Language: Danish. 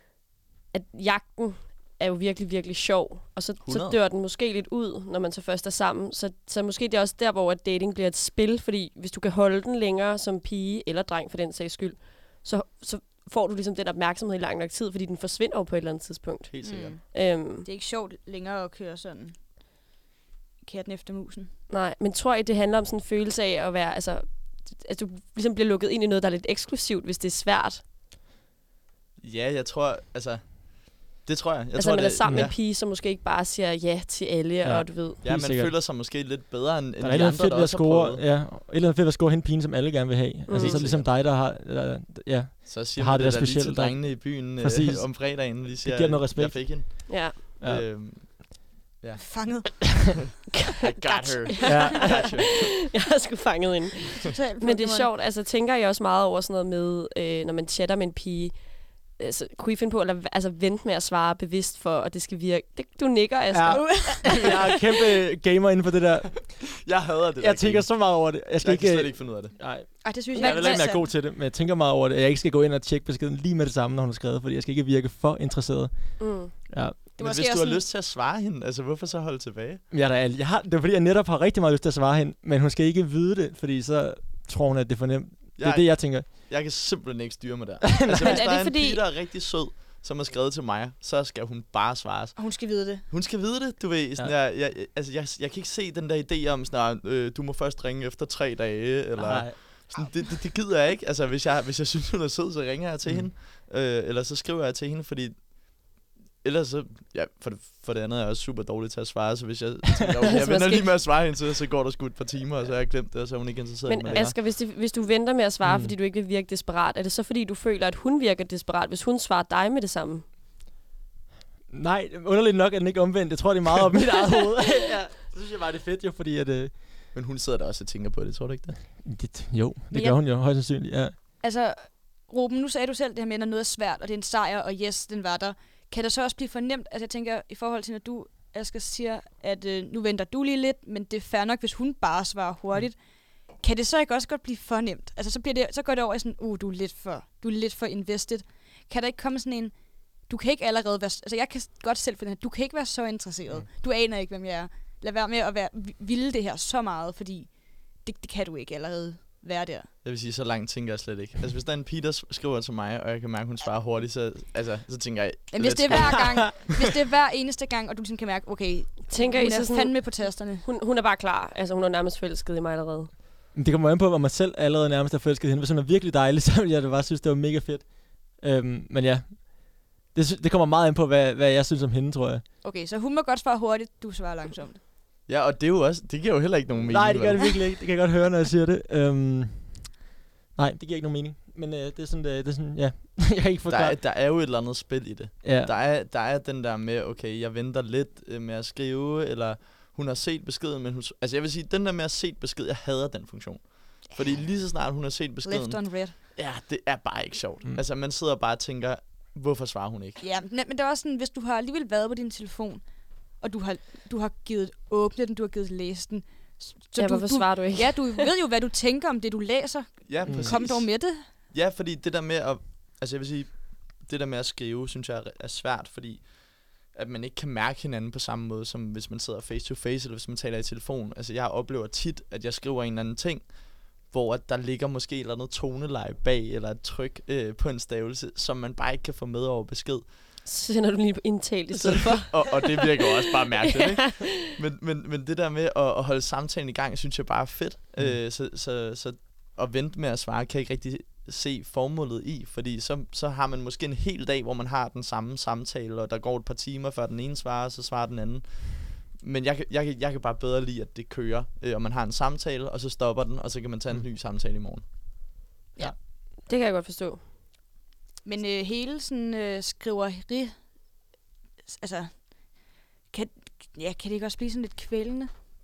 at jagten er jo virkelig, virkelig sjov. Og så, så 100. dør den måske lidt ud, når man så først er sammen. Så, så måske det er også der, hvor at dating bliver et spil. Fordi hvis du kan holde den længere som pige eller dreng for den sags skyld, så, så får du ligesom den opmærksomhed i lang nok tid, fordi den forsvinder jo på et eller andet tidspunkt. Helt sikkert. Mm. Øhm, Det er ikke sjovt længere at køre sådan katten efter musen. nej, men tror I, det handler om sådan en følelse af at være... Altså, at du ligesom bliver lukket ind i noget, der er lidt eksklusivt, hvis det er svært. Ja, jeg tror, altså, det tror jeg. jeg Jeg altså, tror, tror, man er det, sammen med ja. en pige, som måske ikke bare siger ja til alle, Ja. ja. og du ved. Ja, Helt man sikkert. sikkert. føler sig måske lidt bedre end, end Der de er et eller andet andre, fedt der ved at også har score, prøvet. ja, og et eller andet fedt ved at score hende pigen, som alle gerne vil have. Mm. Altså, Helt så er det ligesom dig, der har... Eller, ja, Så siger Har har det det der der, der lige specielle, til der- drengene i byen Præcis. øh, om fredagen, lige siger, giver noget respekt. jeg fik hende. Ja. ja. Ja. Øhm, Fanget. I got her. ja. Gotcha. jeg er sgu fanget ind. Totalt Men det er Pokémon. sjovt, altså tænker jeg også meget over sådan noget med, øh, når man chatter med en pige, altså, kunne I finde på at lade, altså, vente med at svare bevidst for, at det skal virke? Det, du nikker, Asger. Ja. jeg er kæmpe gamer inden for det der. Jeg hader det. der Jeg tænker game. så meget over det. Jeg skal jeg kan ikke... slet ikke finde ud af det. Nej, Ej, det synes jeg jeg, er heller ikke mere god til det, men jeg tænker meget over det. Jeg ikke skal gå ind og tjekke beskeden lige med det samme, når hun har skrevet, fordi jeg skal ikke virke for interesseret. Mm. Ja. Det Men måske hvis du også har sådan- lyst til at svare hende, altså hvorfor så holde tilbage? Men Jeg er da, ærlig. jeg har, det er fordi, jeg netop har rigtig meget lyst til at svare hende, men hun skal ikke vide det, fordi så tror hun, at det er for nemt. Det er Jeg, det, jeg tænker. jeg kan simpelthen ikke styre mig der. altså, Men hvis er der det er en fordi- pige, der er rigtig sød, som har skrevet til mig, så skal hun bare svare. Og hun skal vide det. Hun skal vide det, du ved. Sådan, Ja. ja. jeg, jeg, altså, jeg, jeg kan ikke se den der idé om, sådan, "Nå, øh, du må først ringe efter tre dage, eller... Nej. Sådan, det, det, det gider jeg ikke. Altså, hvis jeg, hvis jeg synes, hun er sød, så ringer jeg til Mm. mm. hende. Øh, eller så skriver jeg til hende, fordi... Ellers så... Ja, for det, for det andet er jeg også super dårlig til at svare, så hvis jeg tænker, okay, Så man jeg vender skal lige ikke- med at svare hende, så, så går der sgu et par timer, og så har jeg glemt det, og så er hun ikke interesseret i Men mig længere. Asger, hvis, det, hvis du venter med at svare, Mm. mm. fordi du ikke vil virke desperat, er det så fordi, du føler, at hun virker desperat, hvis hun svarer dig med det samme? Nej, underligt nok er den ikke omvendt. Jeg tror, det er meget op i mit eget hoved. ja. Så synes jeg bare, det er fedt jo, fordi at... Øh, Men hun sidder der også og tænker på det, tror du ikke det? det, jo, det Ja. gør hun jo højst sandsynligt. Ja. Altså, Ruben, nu sagde du selv det her med, når noget er svært, og det er en sejr, og yes, den var der. Kan det så også blive fornemt, at jeg tænker i forhold til, når du, Asger, siger, at øh, nu venter du lige lidt, men det er fair nok, hvis hun bare svarer hurtigt. Kan det så ikke også godt blive fornemt? Altså, så, bliver det, så går det over i sådan, uh, du er lidt for, du er lidt for invested. Kan der ikke komme sådan en, du kan ikke allerede være, altså jeg kan s- godt selv finde, du kan ikke være så interesseret. Du aner ikke, hvem jeg er. Lad være med at være, vi- ville det her så meget, fordi det, det kan du ikke allerede være der. Jeg vil sige, så langt tænker jeg slet ikke. Altså, hvis der er en pige, der s- skriver til mig, og jeg kan mærke, hun svarer hurtigt, så, altså, så tænker jeg... Men hvis let's det er go. hver gang, hvis det er hver eneste gang, og du ligesom kan mærke, okay, Tænker I hun så er sådan, fandme på tasterne. hun, hun er bare klar. Altså, hun er nærmest forelsket i mig allerede. Men det kommer an på, hvor man selv allerede nærmest er forelsket i hende. Hvis hun er virkelig dejlig, så ville jeg da bare synes, det var mega fedt. Øhm, men ja, det, sy- det kommer meget an på, hvad, hvad jeg synes om hende, tror jeg. Okay, så hun må godt svare hurtigt, du svarer langsomt. Ja, og det er jo også... Det giver jo heller ikke nogen mening. nej, det gør vel? det virkelig ikke. Det kan jeg godt høre, når jeg siger det. Øhm, nej, det giver ikke nogen mening. Men øh, det er sådan, det, det er sådan, ja. jeg kan ikke Der forklare. er, der er jo et eller andet spil i det. ja. Der er, der er den der med, okay, jeg venter lidt øh, med at skrive, eller hun har set beskeden, men hun... s- Altså jeg vil sige, den der med at set besked, jeg hader den funktion. Fordi lige så snart hun har set Left beskeden, on red. ja, det er bare ikke sjovt. Mm. Mm. Altså man sidder bare og tænker, hvorfor svarer hun ikke? Ja, men men det er også sådan, hvis du har alligevel været på din telefon, og du har, du har givet åbne den, du har givet læse den. Så Så ja, du, hvorfor du, svarer du ikke? Ja, du ved jo, hvad du tænker om det, du læser. Ja, Mm. præcis. Kom dog med det. Ja, fordi det der med at... Altså jeg vil sige, det der med at skrive, synes jeg er- er svært, fordi at man ikke kan mærke hinanden på samme måde, som hvis man sidder face to face, eller hvis man taler i telefon. Altså, jeg oplever tit, at jeg skriver en eller anden ting, hvor at der ligger måske et eller andet toneleje bag, eller et tryk øh, på en stavelse, som man bare ikke kan få med over besked. Så sender du lige på indtalt i stedet for. og, og det virker jo også bare mærkeligt, ikke? Ja. men, men, men det der med at, at holde samtalen i gang, synes jeg bare er fedt. Mm. Øh, så, så, så at vente med at svare, kan jeg ikke rigtig se formålet i, fordi så, så har man måske en hel dag, hvor man har den samme samtale, og der går et par timer, før den ene svarer, og så svarer den anden. Men jeg, kan- jeg, kan- jeg kan bare bedre lide, at det kører, øh, og man har en samtale, og så stopper den, og så kan man Mm. tage en ny samtale i morgen. Det kan jeg godt forstå. Men øh, hele sådan øh, skriveri, altså, kan, ja, kan det ikke også blive sådan lidt kvælende?